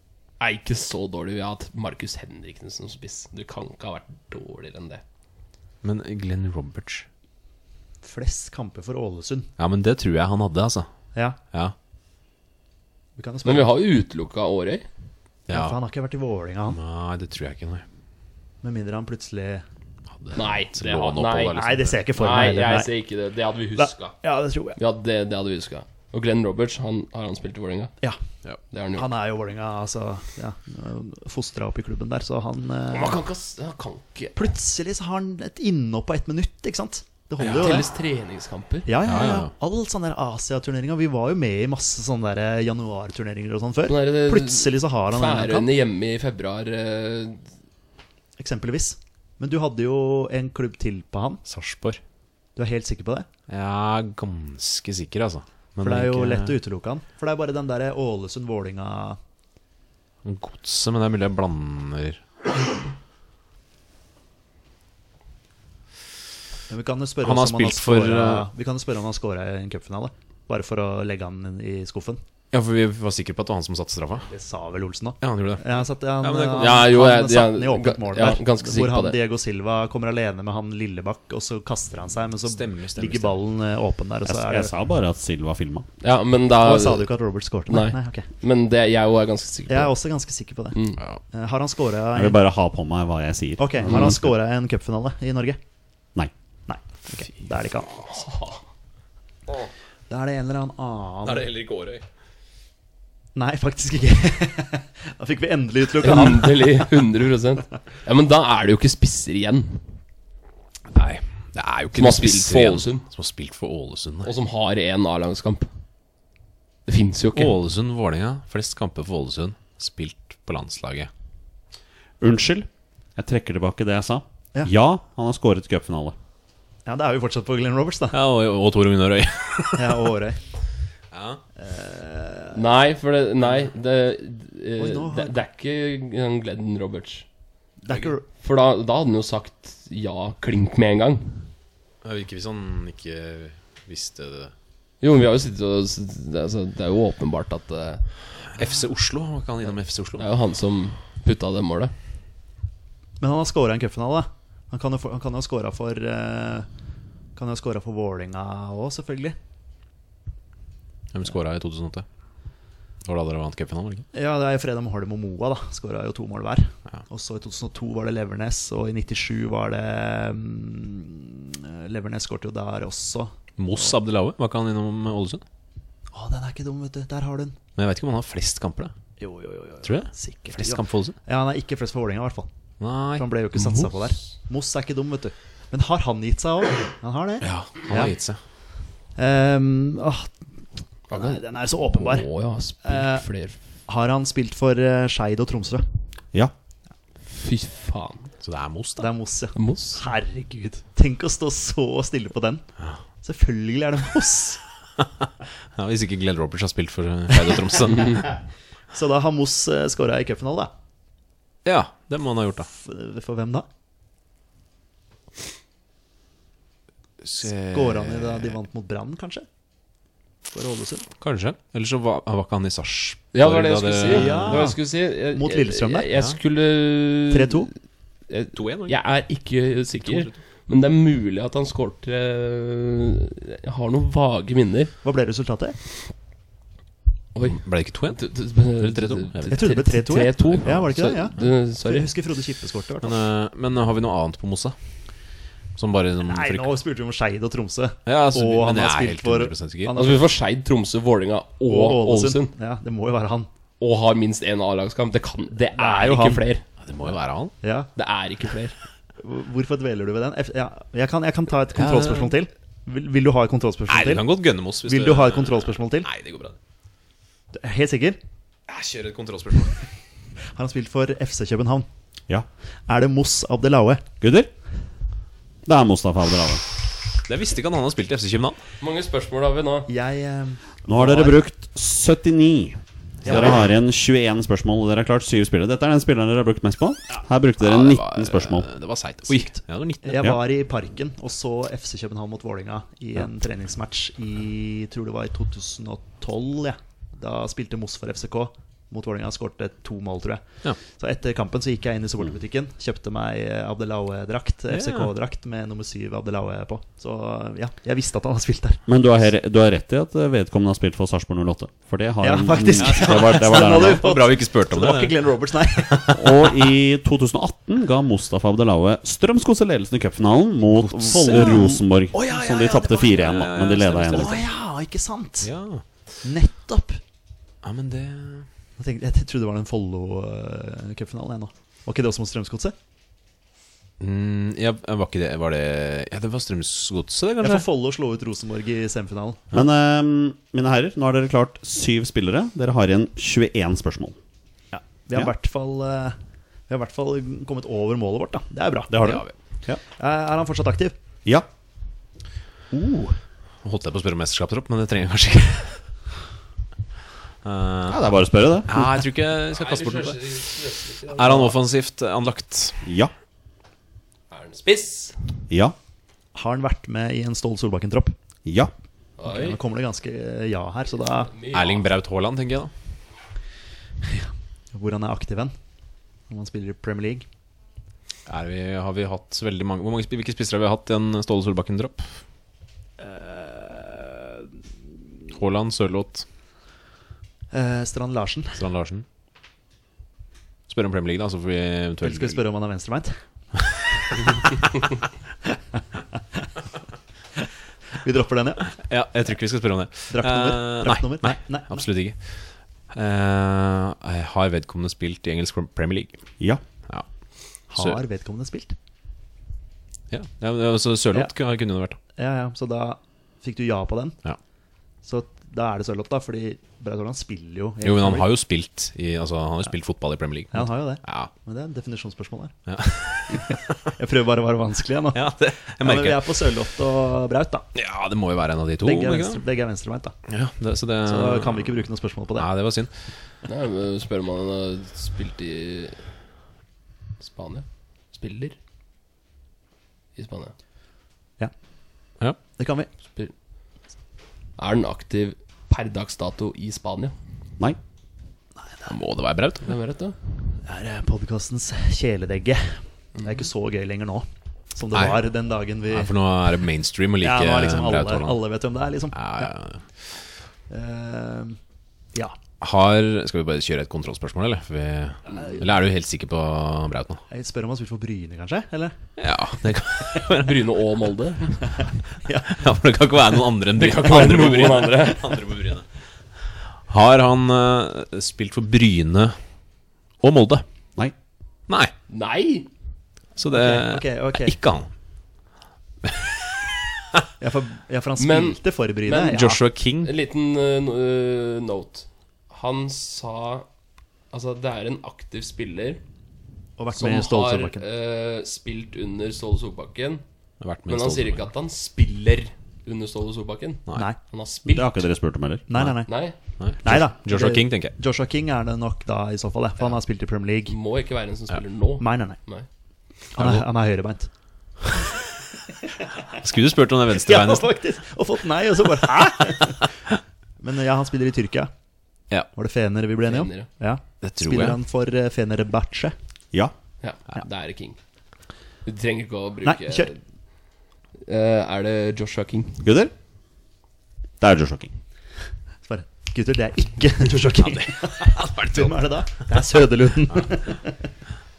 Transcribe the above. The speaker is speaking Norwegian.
Nei, ikke så dårlig. Vi har hatt Markus Henriksen som spiss. Du kan ikke ha vært dårligere enn det. Men Glenn Roberts Flest kamper for Ålesund. Ja, men det tror jeg han hadde, altså. Ja, Ja. vi kan jo spørre. Men vi har jo utelukka Årøy. Ja, for ja. han har ikke vært i Vålerenga, han. Nei, det tror jeg ikke, nei. Med mindre han plutselig Nei, Så det lå har han oppå nei, der, liksom. Nei, det ser jeg ikke for nei, meg jeg heller. Nei. ser ikke det. Det hadde vi Nei. huska. Ja, det tror jeg. Ja, det, det hadde vi huska. Og Glenn Roberts, han, har han spilt i Vålerenga? Ja, Det har han jo. Han er jo Vålerenga, altså. Ja, Fostra opp i klubben der, så han eh, Man kan ikke, ass- han kan ikke Plutselig så har han et innhopp på ett minutt, ikke sant? Det holder jo, telles det. treningskamper. Ja, ja, Ja, ja. ja. All sånne der Asia-turneringer. Vi var jo med i masse sånne der eh, januarturneringer og sånn før. Den der- Plutselig så har han en innhopp, Færøyene hjemme i februar eh, eksempelvis. Men du hadde jo en klubb til på han. Sarpsborg. Du er helt sikker på det? Jeg er ganske sikker, altså. Men For det er jo ikke- lett å utelukke han. For det er bare den derre Ålesund-Vålinga Godset, men det er mulig jeg blander Men Vi kan jo spørre Han har oss om han har spilt for, eh, scora- Vi kan jo spørre om han har scora i en cupfinale. Bare for å legge han inn i skuffen. Ja, for vi var sikre på at det var han som satte straffa. Det sa vel Olsen òg. Ja, han gjorde det. Ja, han satte han, eh, Ja, men det kan- han, Ja, jo, jeg- han satte jeg- den i åpent mål ja, der. ganske sikker Hvor på han det. Diego Silva kommer alene med han Lillebakk, og så kaster han seg, men så Stemmer, stemmer, ligger ballen eh, åpen der, og Jeg, så er jeg det sa bare at Silva filma. Ja, men da Nå Sa du ikke at Robert skårte? Nei. Nei. Nei, ok. Men det, jeg òg er ganske sikker på. Jeg er også ganske sikker på det. Mm. Ja. Eh, Har han scora Jeg vil bare ha på meg hva jeg sier. Ok, har han scora i en cupfinale i Norge? Nei. Nei. ok, Da er det ikke han. Da er det en eller annen annen Da er det heller ikke Årøy. Nei, faktisk ikke. da fikk vi endelig utelukka han. Endelig. 100 Ja, Men da er det jo ikke spisser igjen. Nei. Det er jo ikke Som noen har spilt spisser for igjen Ålesund. Som har spilt for Ålesund. Og Nei. som har én A-lagskamp. Det fins jo ikke. Ålesund-Vålerenga. Flest kamper for Ålesund. Spilt på landslaget. Unnskyld, jeg trekker tilbake det jeg sa. Ja. Ja, han har skåret cupfinale. Ja, det er jo fortsatt på Glenn Roberts, da. Ja, og, og Tor Gunnar Øy. Ja, og Årøy. Nei, for det Nei, det, eh, Oi, nå har- det, det er ikke han Glenn Roberts. Det er ikke For da, da hadde han jo sagt ja klink med en gang. Ikke hvis han sånn ikke visste det. Jo, men vi har jo sittet og det er- altså, Det er jo åpenbart at eh, FC Oslo. Var ikke han innom FC Oslo? det er jo han som putta det målet. Men han har scora en cupfinale. da. Han kan jo få- han kan jo ha scora for eh, Kan jo ha scora for Vålinga òg, selvfølgelig. Hvem skåra i 2008? Det var da dere vant cupfinalen, var det ikke? Ja, det er jo Fredheim Holm og Moa, da. Skåra jo to mål hver. Ja. Og så i 2002 var det Levernes, og i 97 var det mm, Levernes skåret jo der også. Moss Abdelaue. Var ikke han innom eh, Ålesund? Å, den er ikke dum, vet du. Der har du den. Men jeg vet ikke om han har flest kamper, da. Jo, jo, jo. jo. Tror du det? Sikkert. Flest ja. kamper for Ålesund? Ja, han er ikke flest for Vålinga, i hvert fall. Nei. For han ble jo ikke satsa på der. Moss. Moss er ikke dum, vet du. Men har han gitt seg òg? Han har det. Ja, han har Ja. gitt seg. Ehm, åh, nei, den er så åpenbar. Å ja, Eh, spilt flere Har han spilt for eh, Skeid og Tromsø? Ja. Fy faen. Så det er Moss, Det da. er Moss, ja. Moss. Herregud. Tenk å stå så stille på den. Selvfølgelig er det Moss. Ja, hvis ikke Glenn Roberts har spilt for eh, Skeid og Tromsø. Så da har Moss skåra i cupfinale, da. ja, det må han ha gjort, da. For, for hvem da? eh, Skåra han i da de vant mot Brann, kanskje? For Ålesund? Kanskje. Eller så var, var ikke han i Sarpsborg. Ja, det var det da jeg skulle si. Ja. Det var det jeg skulle si. Jeg, Mot Lillestrøm der. Jeg, jeg skulle 3-2? 2-1, var det Jeg er ikke sikker. Men det er mulig at han skårte eh, Jeg har noen vage minner. Hva ble resultatet? Oi. ikke? Ble det ikke 2-1? Eller 3-2? Jeg vet ikke. Jeg trodde det ble 3-2, ja. 3-2. Ja, var det ikke det? Ja. Så- du, Jeg Sorry. husker Frode Kippe skårte. i hvert fall. Men, eh, men har vi noe annet på Mossa? Som bare sånn som Nei, frykt- nå spurte vi om Skeid og Tromsø. eh, Ja, altså, og men han jeg har er spilt helt for 100% sikker. Altså, han har Altså, vi får Skeid, Tromsø, Vålerenga og Ålesund. Ja, det må jo være han. Og har minst én A-lagskamp. Det, kan, det er jo ikke han. flere. Ja, Det må jo være han. Ja. Det er ikke flere. Hvorfor dveler du ved den? F ja. jeg, kan, jeg kan ta et kontrollspørsmål til. Vil, vil du ha et Nei, kontrollspørsmål du til? kan godt gønne Moss. hvis Vil du ha et kontrollspørsmål til? Nei, det går bra. det. Du er Helt sikker? Jeg kjører et kontrollspørsmål. Har han spilt for FC København? Ja. Er det Moss Abdelaue? Gutter? Det er Mustafa Abdelale. Jeg visste ikke at han hadde spilt i FC København. mange spørsmål har vi nå? Jeg eh, Nå har dere brukt 79. Så dere har igjen 21 spørsmål, og dere har klart 7 spillere. Dette er den spilleren dere har brukt mest på. Her brukte dere 19 spørsmål. eh, Det var seigt. Oi. Ja, det var 19. Jeg Ja. var i parken og så FC København mot Vålerenga i en treningsmatch i tror det var i 2012. Ja. Da spilte Moss for FCK mot Vålerenga. Skårte to mål, tror jeg. Ja. Så etter kampen så gikk jeg inn i supporterbutikken, kjøpte meg Abdelaue-drakt, FCK-drakt med nummer syv Abdelaue på. Så ja, jeg visste at han hadde spilt der. Men du har, her, du har rett i at eh, vedkommende har spilt for Sarpsborg 08. For det har Ja, han- faktisk. Det var, det var der han var. Det var bra vi ikke spurte Så om det det. var ikke Glenn Roberts, nei. Og i 2018 ga Mustafa Abdelaue Strømskose ledelsen i cupfinalen mot Volle Rosenborg. Å, ja, ja, som de ja, tapte det var- 4-1, da. Men de leda Stemmer, Å 1-0. ja, ikke sant? Ja. Nettopp. ja, men det Jeg, tenkte, jeg trodde det var den Follo-cupfinalen, jeg nå. Var ikke det også mot Strømsgodset? mm, ja, Var ikke det Var det Ja, det var Strømsgodset, det, Ja, kanskje? for Follo slo ut Rosenborg i semifinalen. Men eh, mine herrer, nå har dere klart syv spillere. Dere har igjen 21 spørsmål. Vi har i Ja. hvert fall eh, Vi har i hvert fall kommet over målet vårt, da. Det er bra. Det har Ja, dere. Ja. Eh, Er han fortsatt aktiv? ja. Holdt jeg på å spørre om mesterskapstropp, men det trenger jeg kanskje ikke. Eh, ja det er bare å spørre, det. Nei, jeg tror ikke jeg skal kaste bort noe på det. Er han offensivt anlagt? Ja. Er den spiss? Ja. Har han vært med i en Ståle Solbakken-tropp? Ja. Oi. Nå kommer det ganske eh, ja her, så da Erling Braut Haaland, tenker jeg da. Hvor han er aktiv hen? Om han spiller i Premier League? Er vi, har vi hatt veldig mange, hvor mange sp- Hvilke spissere har vi hatt i en Ståle Solbakken-dropp? Eh, Haaland, Sørloth, Eh, Strand Larsen. Strand Larsen. Spør om Premier League, da, så får vi Eller skal vi eventuelt spørre om han er venstrebeint? vi dropper den, ja. Ja, jeg tror ikke vi skal spørre om det. Eh, Draktnummer? Draktnummer? nei, nei, nei. absolutt ikke. Eh, har vedkommende spilt i engelsk Premier League? Ja. Ja. Sør- Har vedkommende spilt? ja. ja men, altså, Sørloth kunne kunne det vært. Ja, ja, så da fikk du ja på den. Ja. Så da er det Sørloth, da, fordi Braut Haaland spiller jo i- Jo, men han har jo spilt, i, altså, han har jo spilt fotball i Premier League. Ja, han har jo det. Ja, Men det er en definisjonsspørsmål her. jeg prøver bare å være vanskelig jeg, nå. ja det, Ja, jeg men merker vi det. er på Sørloth og Braut, da. Ja, det må jo være en av de to. Begge er, må det ikke venstre, begge er venstrebeint, da. det? Ja, det, så det, Så da kan vi ikke bruke noe spørsmål på det. Nei, det var synd. Nei, men Spør om han har spilt i Spania. Spiller i Spania. Ja. Det kan vi. Spill. Er den aktiv per dags dato i Spania? Nei. Da må det være Braut. Hvem vet det? Det er podkastens kjæledegge. Det er ikke så gøy lenger nå som det Nei. var den dagen vi Nei, for nå er det mainstream å like Ja, nå er liksom alle, Braut Haaland. alle vet hvem det er, liksom. Ja, ja, ja. Eh, ja. Har Skal vi bare kjøre et kontrollspørsmål, eller? For vi, eller er du helt sikker på Braut nå? Jeg spør om han har spilt for Bryne, kanskje? Eller? Ja, det kan, Bryne og Molde? ja, for det kan ikke være noen andre enn Bryne. Andre på Bryne. Andre. Andre på Bryne. Har han eh, spilt for Bryne og Molde? Nei. Nei, Nei! så det Ok, ok. er ikke han. Ja, for, ja, for han Men- spilte for Bryne. men ja. Joshua King. En liten eh, no- eh, note. Han sa Altså, det er en aktiv spiller Og vært som med i Ståle har Solbakken. eh, spilt under Ståle Jeg Solbakken. har vært med i Men han Ståle sier ikke Solbakken. at han spiller under Ståle Solbakken. Nei. Nei. Han har Det spilt. har ikke dere spurt om heller. Nei, nei, nei. Nei, Nei. Nei da. Joshua Det- King, tenker jeg. Joshua King er det nok da, i så fall. Det. For han har spilt i Premier det League. må ikke være en som spiller nå. Nei, nei, nei. Nei. Han er, han er høyrebeint. Skulle du spurt om det Ja, venstrebeinet? faktisk! Og fått nei, og så bare hæ?! Men ja, han spiller i Tyrkia. Ja. Var det Fener vi ble enige om? Fener, Ja. Det tror Spiller jeg. han for eh, Fenerbahçe? Ja. Ja, Da er det King. Du trenger ikke å bruke Nei, kjør. Eh, Er det Joshua King? Gutter? Det er Joshua King. Bare, Gutter, det er ikke Joshua King. Hvem er det da? Det er Søderlund.